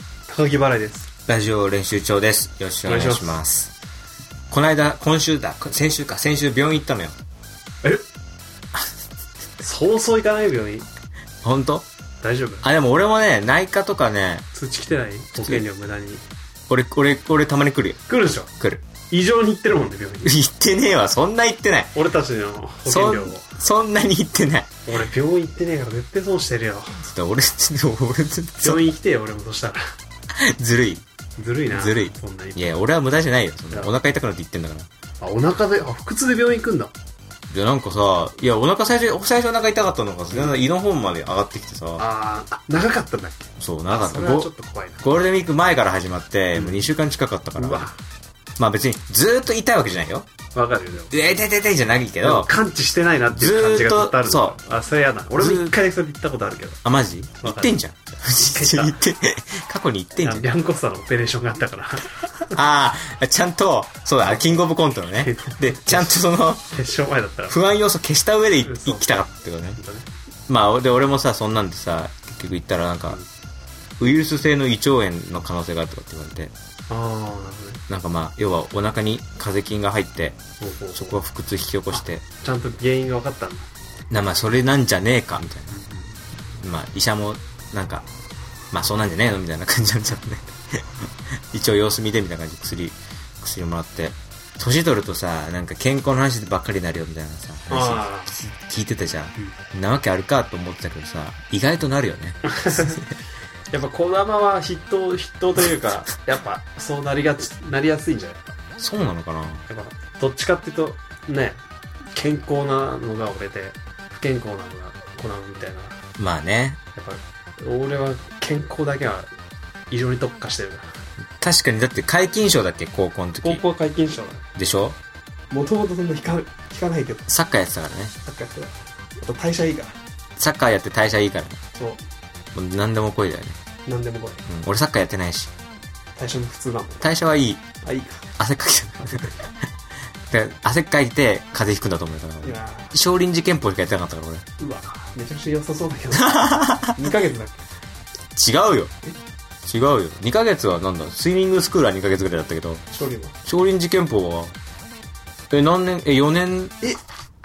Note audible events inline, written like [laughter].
高木払いです。ラジオ練習長です。よろしくお願いします。お願この間、今週だ、先週か、先週病院行ったのよ。えそうそう行かない病院本当大丈夫あ、でも俺もね、内科とかね、通知来てない保険料無駄に。俺、俺、俺たまに来るよ。来るでしょ来る。異常に行ってるもんね、病院。行ってねえわ、そんな行ってない。俺たちの保そ険料をん。そんなに行ってない。俺病院行ってねえから絶対損してるよ。ちょっと俺、ちょっと俺、ちょっと病院来てよ、俺もそしたら。ずるい。ずるいな。ずるいそんないいや、俺は無駄じゃないよ。そんなお腹痛くなって言ってんだから。あ、お腹で、あ、腹痛で病院行くんだ。で、なんかさ、いや、お腹最初、最初お腹痛かったのが、だんだん胃の方まで上がってきてさ、あーあ、長かったんだっけそう、長かった。それはゴちょっと怖いな。ゴールデンウィーク前から始まって、うんもう2週間近かったからう、わ、まあ別にずーっと痛いわけじゃないよ。わかるよ、でも。で痛い痛い痛いじゃないけでもど、完治してないなっていう感じがずっとあるんだずーっあ、それやだ。俺も一回だけそれ行ったことあるけど。あ、マジ言わっかるてんじゃん。言言っ、って [laughs] 過去に言ってんあじゃん。ビャンコスタのオペレーションがあったから。 [laughs] ああ、ちゃんと、そうだ、キングオブコントのね。で、ちゃんとその、決勝前だったら。不安要素消した上でい嘘行きたかったよね。まあ、で、俺もさ、そんなんでさ、結局行ったらなんか、ウイルス性の胃腸炎の可能性があるとかって言われて、ああ、なるほどね。なんかまあ、要はお腹に風邪菌が入って、ほうほうほうそこは腹痛引き起こして、ちゃんと原因が分かったんだ。なまあそれなんじゃねえかみたいな、まあ医者もなんかまあそうなんじゃねえのみたいな感じになっちゃってね [laughs] 一応様子見てみたいな感じで薬薬もらって年取るとさなんか健康の話ばっかりになるよみたいなさ話あ聞いてたじゃん、ん、なわけあるかと思ってたけどさ意外となるよねあ。やっぱ小玉は筆頭、筆頭という [laughs] か、やっぱそうなりがち、なりやすいんじゃないそうなのかなやっぱ、どっちかっていうと、ね、健康なのが俺で、不健康なのがコナンみたいな。やまあねっぱ、俺は健康だけは異常に特化してるから。確かにだって皆勤賞だっけ高校の時校解禁賞だね。でしょもともとそんな引か引かないけど、サッカーやってたからねサッカーって。あと代謝いいから。サッカーやって代謝いいからねそう。もう何でも来いだよね、なんでもこれ。うん、俺サッカーやってないし代謝も普通だもん。代謝はいいあ、いいか。汗かき [laughs] だ汗かいて風邪ひくんだと思うからい俺や少林寺拳法しかやってなかったからーうわ、めちゃくちゃ良さそうだ [laughs] けど。2ヶ月だっけ俺違うよ違うよ2ヶ月はなんだスイミングスクールは2ヶ月ぐらいだったけど勝利も。少林寺拳法はえ何年え4年